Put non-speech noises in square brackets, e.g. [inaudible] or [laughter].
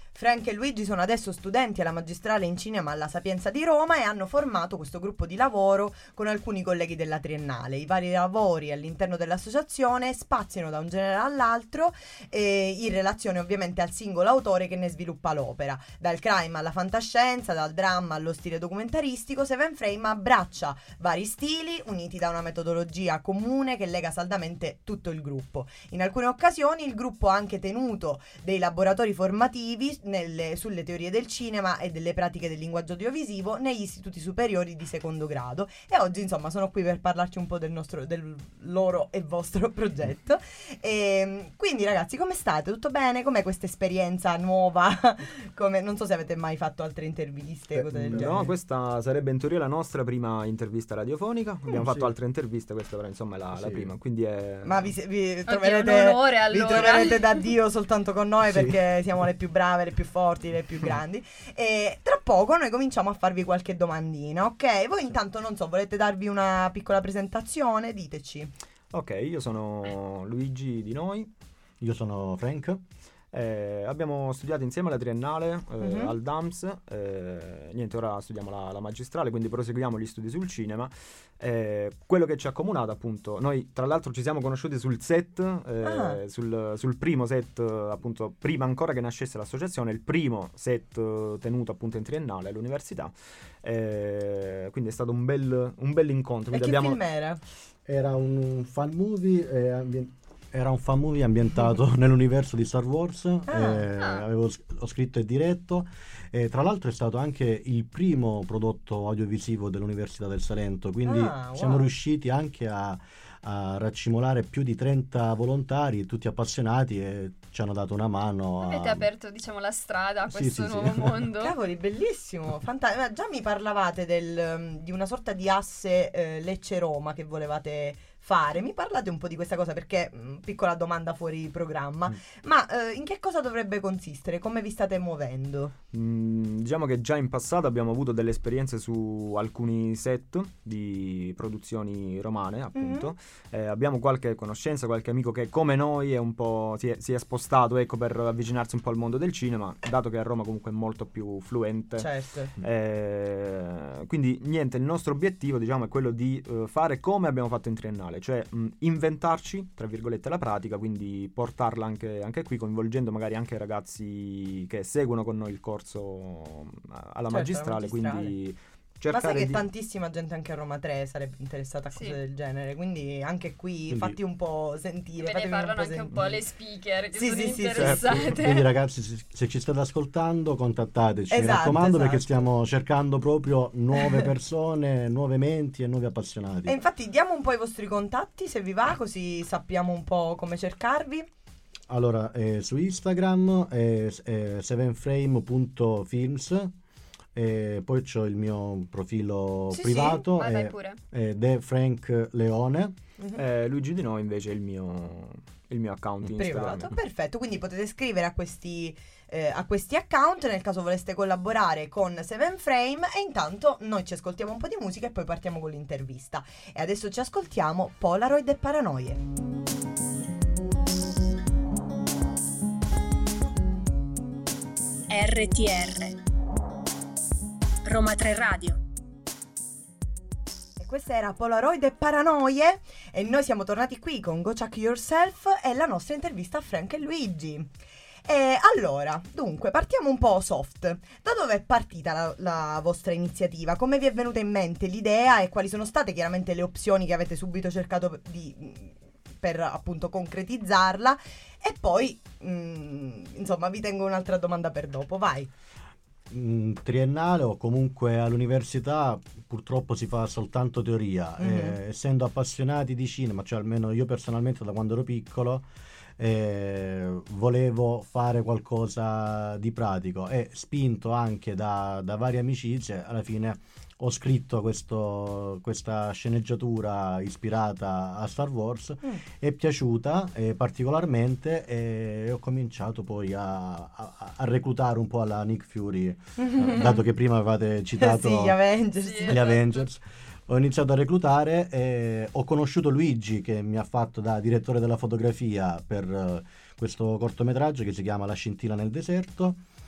Frank e Luigi sono adesso studenti alla magistrale in cinema alla Sapienza di Roma e hanno formato questo gruppo di lavoro con alcuni colleghi della triennale. I vari lavori all'interno dell'associazione spaziano da un genere all'altro eh, in relazione ovviamente al singolo autore che ne sviluppa l'opera. Dal crime alla fantascienza, dal dramma allo stile documentaristico, Seven Frame abbraccia vari stili uniti da una metodologia comune che lega saldamente tutto il gruppo. In alcune occasioni il gruppo ha anche tenuto dei laboratori formativi nelle- sulle teorie del cinema e delle pratiche del linguaggio audiovisivo negli istituti superiori di secondo grado e oggi insomma sono qui per parlarci un po' del, nostro, del loro e vostro progetto. E, quindi ragazzi come state? Tutto bene? Com'è questa esperienza nuova? [laughs] Come, non so se avete mai fatto altre interviste, cose del genere. No, questa sarebbe in teoria la nostra prima intervista radiofonica. Abbiamo fatto sì. altre interviste, questa però insomma è la, la Sì. prima. Quindi è... Ma vi, vi troverete, un onore vi allora. troverete da Dio soltanto con noi Sì. perché siamo le più brave, le più forti, le più [laughs] grandi. E tra poco noi cominciamo a farvi qualche domandina, ok? Voi intanto non so, volete darvi una piccola presentazione? Diteci. Ok, io sono Luigi di noi. Io sono Frank. Eh, abbiamo studiato insieme alla triennale eh, Mhm. al DAMS. eh, niente, ora studiamo la, la magistrale, quindi proseguiamo gli studi sul cinema. Eh, quello che ci ha accomunato, appunto, noi tra l'altro ci siamo conosciuti sul set, eh, Ah. sul, sul primo set, appunto, prima ancora che nascesse l'associazione, il primo set eh, tenuto appunto in triennale all'università. Eh, quindi è stato un bel, un bel incontro. E che abbiamo... film era? Era un fan movie. eh, ambien- era un fan movie ambientato [laughs] nell'universo di Star Wars. eh, Ah. avevo ho scritto e diretto. E tra l'altro è stato anche il primo prodotto audiovisivo dell'Università del Salento. Quindi Ah, wow. siamo riusciti anche a, a raccimolare più di 30 volontari, tutti appassionati, e ci hanno dato una mano. a- Avete aperto, diciamo, la strada a Sì, questo sì, sì. nuovo mondo. [laughs] Cavoli, bellissimo, fantastico. Già mi parlavate del, di una sorta di asse eh, Lecce-Roma che volevate fare. Mi parlate un po' di questa cosa perché, mm, piccola domanda fuori programma, Mm. ma eh, in che cosa dovrebbe consistere? Come vi state muovendo? Mm, diciamo che già in passato abbiamo avuto delle esperienze su alcuni set di produzioni romane, appunto. Eh, abbiamo qualche conoscenza, qualche amico che come noi è un po' si è, si è spostato ecco, per avvicinarsi un po' al mondo del cinema, dato che a Roma comunque è molto più fluente. Certo. Eh, quindi niente, il nostro obiettivo diciamo è quello di eh, fare come abbiamo fatto in triennale, cioè mh, inventarci, tra virgolette, la pratica, quindi portarla anche, anche qui, coinvolgendo magari anche i ragazzi che seguono con noi il corso alla alla magistrale, magistrale. quindi Ma sai che di... tantissima gente anche a Roma 3 sarebbe interessata a Sì. cose del genere, quindi anche qui Quindi- fatti un po' sentire. Ve ne parlano un anche un po' le speaker che Sì, sono sì, sì, interessate. Quindi ragazzi, se, se ci state ascoltando, contattateci, mi Esatto, raccomando, perché esatto. stiamo cercando proprio nuove [laughs] persone, nuove menti e nuovi appassionati. E infatti diamo un po' i vostri contatti se vi va, così sappiamo un po' come cercarvi. Allora, eh, su Instagram è, è sevenframe.films e poi c'ho il mio profilo Sì, sì, privato, vai è, pure. è The Frank Leone. Mhm. Eh, Luigi Di Noi invece è il mio, il mio account privato. Perfetto, quindi potete scrivere a questi, eh, a questi account nel caso voleste collaborare con Seven Frame e intanto noi ci ascoltiamo un po' di musica e poi partiamo con l'intervista. E adesso ci ascoltiamo Polaroid e Paranoie. RTR Roma 3 Radio E questa era Polaroid e Paranoie e noi siamo tornati qui con Go Chuck Yourself e la nostra intervista a Frank e Luigi. E allora, dunque, partiamo un po' soft. Da dove è partita la, la vostra iniziativa? Come vi è venuta in mente l'idea e quali sono state chiaramente le opzioni che avete subito cercato di per appunto concretizzarla e poi mm, insomma vi tengo un'altra domanda per dopo, vai. Mm, triennale o comunque all'università purtroppo si fa soltanto teoria. Mhm. Eh, essendo appassionati di cinema, cioè almeno io personalmente da quando ero piccolo, eh, volevo fare qualcosa di pratico e spinto anche da, da varie amicizie, alla fine ho scritto questo- questa sceneggiatura ispirata a Star Wars, Mm. è piaciuta eh, particolarmente e ho cominciato poi a, a- a reclutare un po' alla Nick Fury, eh, [laughs] dato che prima avevate citato sì, gli Avengers. Sì. gli Avengers. Ho iniziato a reclutare e ho conosciuto Luigi che mi ha fatto da direttore della fotografia per eh, questo cortometraggio che si chiama La scintilla nel deserto